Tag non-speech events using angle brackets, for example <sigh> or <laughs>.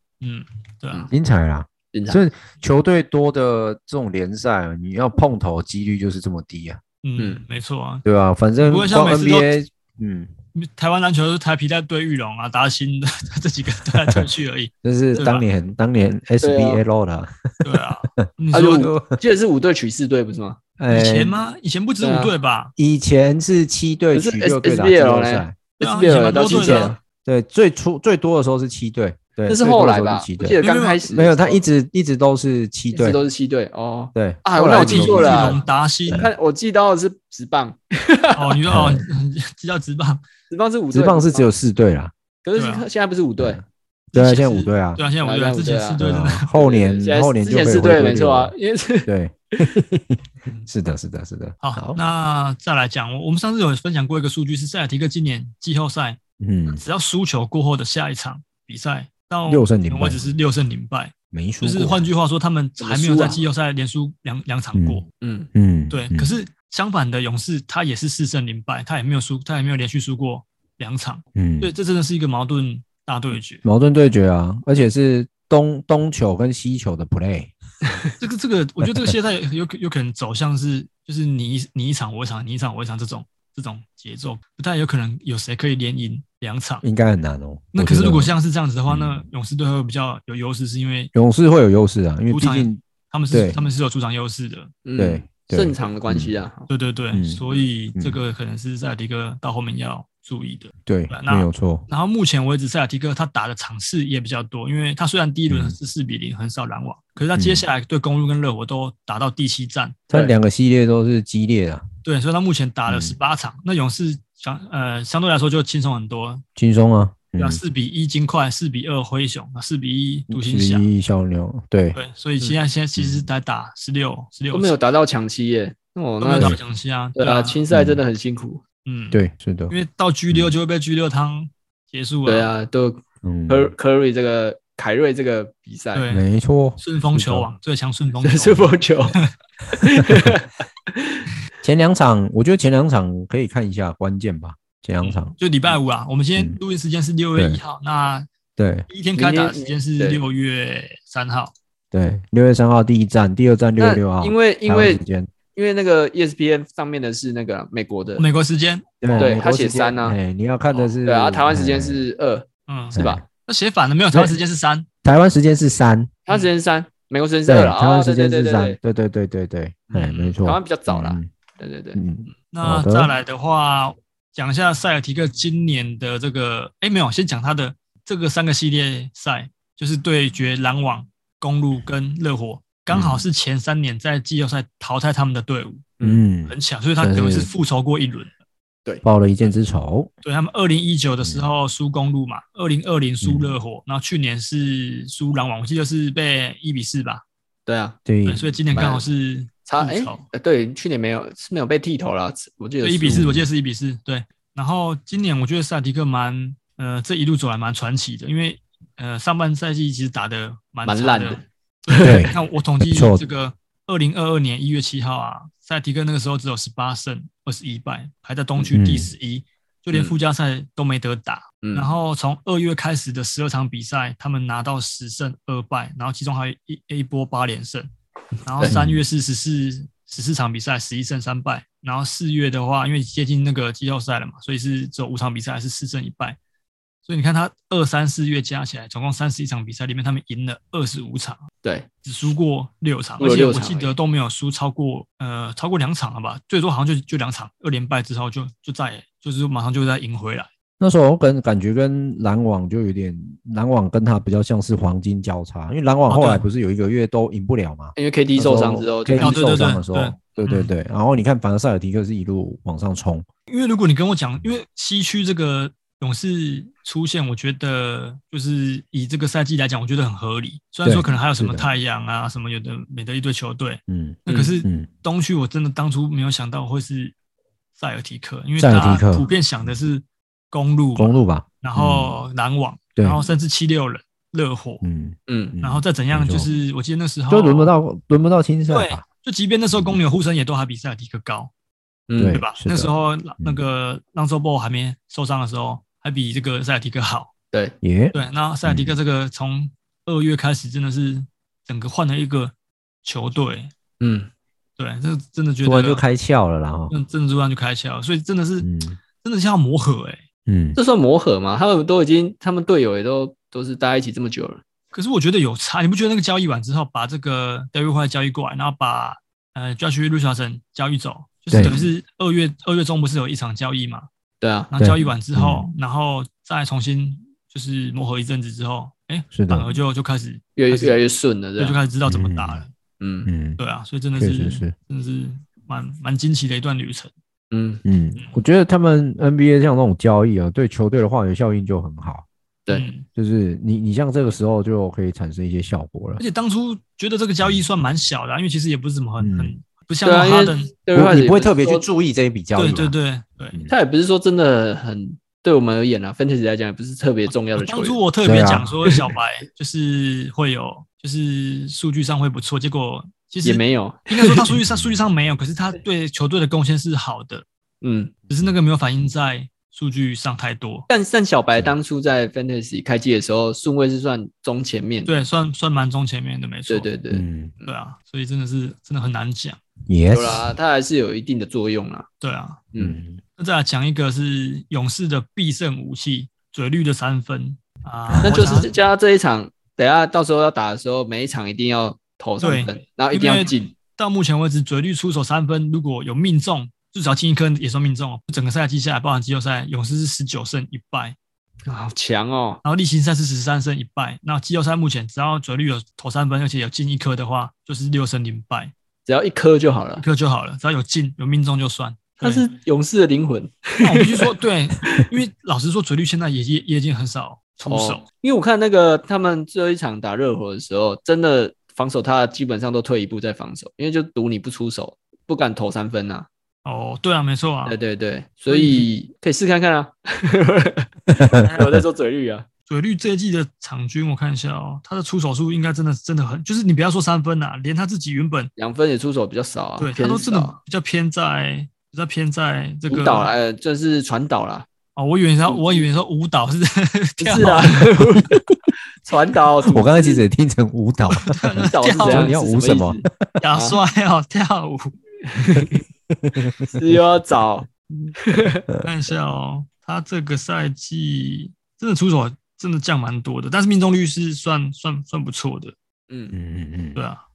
嗯，对啊，精彩啦！经常所以球队多的这种联赛，你要碰头几率就是这么低啊，嗯嗯，没错啊。对吧、反正不会像光每次都 NBA，嗯，台湾篮球是台皮带对玉龙啊、达兴的这几个对来对去 <laughs> 而已。就是对吧当年当年啊 SBL 的， <laughs> 对啊，你啊就说五， <laughs> 记得是五队取四队不是吗？以呃前？吗？以前不止对啊五队吧？以前是七队可是取 S- 六队打季 SBL 后嘞赛，对啊 SBL 以前蛮多到队的季前啊。对，最初最多的时候是七队，对，那是最多后的来时候是吧？七我记队得刚开始没有，他一直一直都是七一直队，都是七队哦。对啊后那来我就记错了啊玉龙达 <laughs> 兴看我记到的是直棒，哦，你说哦，这叫直棒。直棒是五队，职棒是只有，四队啦，可是对啊现在不是五队，对啊，以前现在是五队啊，对啊，现在五队啊，对啊之前现在四五队对真啊的，后年对 <laughs> 现在后年之就前被四回队归没错啊六，因为是队，对， <laughs> <laughs> 是的，是的，是的，好，那再来讲，我我们上次有分享过一个数据，是塞尔提克今年季后赛嗯，只要输球过后的下一场比赛，到六胜零败我只是六胜零败，没输就过，啊是换句话说，他们还没有怎么输在啊季后赛连输两两场过。嗯，嗯，对，嗯可是相反的，勇士他也是四胜零败，他也没有输，他也没有连续输过两场。嗯，对，这真的是一个矛盾大对决。矛盾对决啊，而且是东东球跟西球的 play，嗯这个这个，我觉得这个现在有可有可能走向是，就是你一你一场我一场，你一场我一场这种这种节奏，不太有可能有谁可以连赢两场。应该很难哦。那我可觉是得如果像是这样子的话，嗯那勇士队会比较有优势，是因为勇士会有优势啊，因为主毕场竟他们是对他们是有主场优势的。嗯对对正常的关系啊。对对对，嗯所以嗯这个可能是塞尔提克到后面要注意的。对啊那没有错，然后目前为止，塞尔提克他打的场次也比较多，因为他虽然第一轮嗯是四比零，很少拦网，可是他接下来对公路跟热火都打到第七战，他对两个系列都是激烈啊，对，所以他目前打了嗯十八场。那勇士相呃相对来说就轻松很多，轻松啊，对啊，嗯，四比一金块，四比二灰熊，啊四比一独行侠十，一嗯小牛，对，对，所以现在现在其实才打十六十六都没有达到强七耶。哦，都没有那到抢七啊，对啊，青赛真的很辛苦。嗯，，对，是的因，为到 G 六就会被 G 六汤结束了，对，啊，都嗯， Cur- Curry 这个凯瑞这个比赛，对没错，顺风球网最强顺风这球， <laughs> 是否球？前两场我觉得前两场可以看一下关键吧，前两场，就礼拜五啊，我们今天嗯录音时间是六月对一号，那对第一天开打的时间明是天对六月三号，对，六月三号第一站，第二站六月那六号，因为因台湾为时间因为那个 E ESPN 上面的是那个美国的，美国时间，美对他国写时间三啊哎，你要看的是对啊，台湾时间哎是二，嗯，是吧？那写反了没有？台湾时间是三，台湾时间是三，台湾时间是三，美国时间是对，二了，台湾哦时间对是对对三对，对对对对对，哎，嗯没错，台湾比较早啦，嗯对对对，嗯，那好的再来的话，讲一下塞尔提克今年的这个，哎，没有，先讲他的这个三个系列赛，就是对决篮网、公路跟热火，刚好是前三年在季后赛淘汰他们的队伍，嗯，很强，所以他等于是对复仇过一轮。报了一箭之仇，对他们二零一九的嗯时候输公路嘛，二零二零输热火，然后去年是输篮网，我记得是被一比四吧。对啊，对对，，哎所以今年刚好是差复哎仇，呃对，去年没有是没有被剃头了，我记得对，一比四， 15我记得是一比四。对，然后今年我觉得萨迪克蛮，呃，这一路走来蛮传奇的，因为呃，上半赛季其实打得蛮蛮差烂的的。对那我统计没错这个二零二二年一月七号啊，赛迪克那个时候只有十八胜二十一败，排在东区第嗯十一、就连嗯附加赛都没得打。嗯然后从二月开始的十二场比赛，他们拿到十胜二败，然后其中还有一一波八连胜。然后对三月是十四十四场比赛十一胜三败，然后四月的话，因为接近那个季后赛了嘛，所以是只有五场比赛是四胜一败，所以你看他二三四月加起来总共三十一场比赛里面，他们赢了二十五场，对，只输过六场，输了而且六我场记而已得都没有输超过呃超过两场了吧，最多好像就就两场，二连败之后就就再也就是马上就再赢回来。那时候我跟感觉跟篮网就有点，篮网跟他比较像是黄金交叉，因为篮网哦后来对不是有一个月都赢不了嘛，因为 KD 啊受伤之后就，K 时候 D 哦对对受伤的时候对，嗯对对对，然后你看反而塞尔提克是一路往上冲，因为如果你跟我讲，因为西区这个勇士出现，我觉得就是以这个赛季来讲，我觉得很合理。虽然说对可能还有什么是的太阳啊，什么有的没的一堆球队，嗯那可是嗯，东区我真的当初没有想到会是塞尔提克，因为塞尔大提克家普遍想的是公路嘛，公路吧，然后篮网，对然后甚至七六人、热火，嗯，嗯，嗯然后再怎样，没就错是我记得那时候就轮不，到轮不到青赛对吧，，就即便那时候公牛、护身也都还比塞尔提克高，嗯对对吧？是的嗯那时候那个让周波还没受伤的时候，还比这个塞尔提克好。对，耶，对，那塞尔嗯提克这个从二月开始真的是整个换了一个球队，嗯，对，这真的觉突得然就，开窍了啦，哈，嗯，真的突然就开窍了，所以真的是、嗯真的像要磨合哎、嗯，这算磨合吗？他们都已经，他们队友也都都是待在一起这么久了，可是我觉得有差，你不觉得那个交易完之后，把这个 d a v i 交易过来，然后把呃 Josh Richardson 交易走，就是对等于是二月二月中不是有一场交易嘛？对啊，然后对嗯交易完之后，然后再重新就是磨合一阵子之后，哎，是的反而就就开始越开始越来越顺了，这对，就样，开始知道怎么打了。嗯嗯对啊，所以真的确是实是真的是蛮蛮惊奇的一段旅程。嗯，嗯，我觉得他们 NBA 像这种交易啊，对球队的化学效应就很好，对嗯就是你你像这个时候就可以产生一些效果了而。且当初觉得这个交易算蛮小的啊、因为其实也不是怎么很嗯很不像对啊，因哈为登， Derrick White 你不会也是特别去说注意这一笔交易对嘛，对对对。嗯他也不是说真的很对我们而言啊，Fantasy 来讲也不是特别重要的球当员初。我特别对啊讲说小白啊就是会有，就是数据上会不错，结果其实也没有，应该说他数据上数据上没有，可是他对球队的贡献是好的，嗯，只是那个没有反映在数据上太多。但但小白当初在 Fantasy 开机的时候，顺位是算中前面的，对，算算蛮中前面的，没错。对对对，嗯对啊，所以真的是真的很难讲。有，yes，啦，它还是有一定的作用啦，对啊，嗯，嗯，那再来讲一个是勇士的必胜武器——嘴绿的三分啊，那我就想是加这一场，等一下到时候要打的时候，每一场一定要投三分，然啊后一定因要为进，到目前为止，嘴绿出手三分如果有命中，至少进一颗也算命中哦。整个赛季下来，包含季后赛，勇士是十九胜一败，好强哦，然后例行赛是十三胜一败。那季后赛目前只要嘴绿有投三分，而且有进一颗的话，就是六胜零败，只要一颗就好了一，颗就好了，只要有进有命中就算。他是勇士的灵魂对那我必须 <laughs> 说，对，因为老实说，嘴绿现在也也也已经很少出手。哦，因为我看那个他们最后一场打热火的时候，真的防守他基本上都退一步再防守，因为就赌你不出手，不敢投三分呐、啊。哦，对啊，没错啊对，对对，所所以以可以试看看 <laughs> 啊。我在说嘴绿啊，嘴绿这一季的场均，我看一下哦，他的出手数应该真的真的很，就是你不要说三分啦、连他自己原本两分也出手比较少啊，对他偏都真的少。比较偏在比较偏在这舞个蹈啦，呃，就是传导啦，哦，我以为他我以为说舞蹈是不 <laughs> 跳是啊， <laughs> 传导。 <laughs> 嗯我刚才其实也听成舞 <laughs> 蹈，嗯舞蹈是跳舞怎样？你要是舞什么么意思？打帅哦跳舞，是又要找看一下哦，他这个赛季真的出手真的降蛮多的，但是命中率是算算算不错的，嗯，嗯嗯对嗯，啊，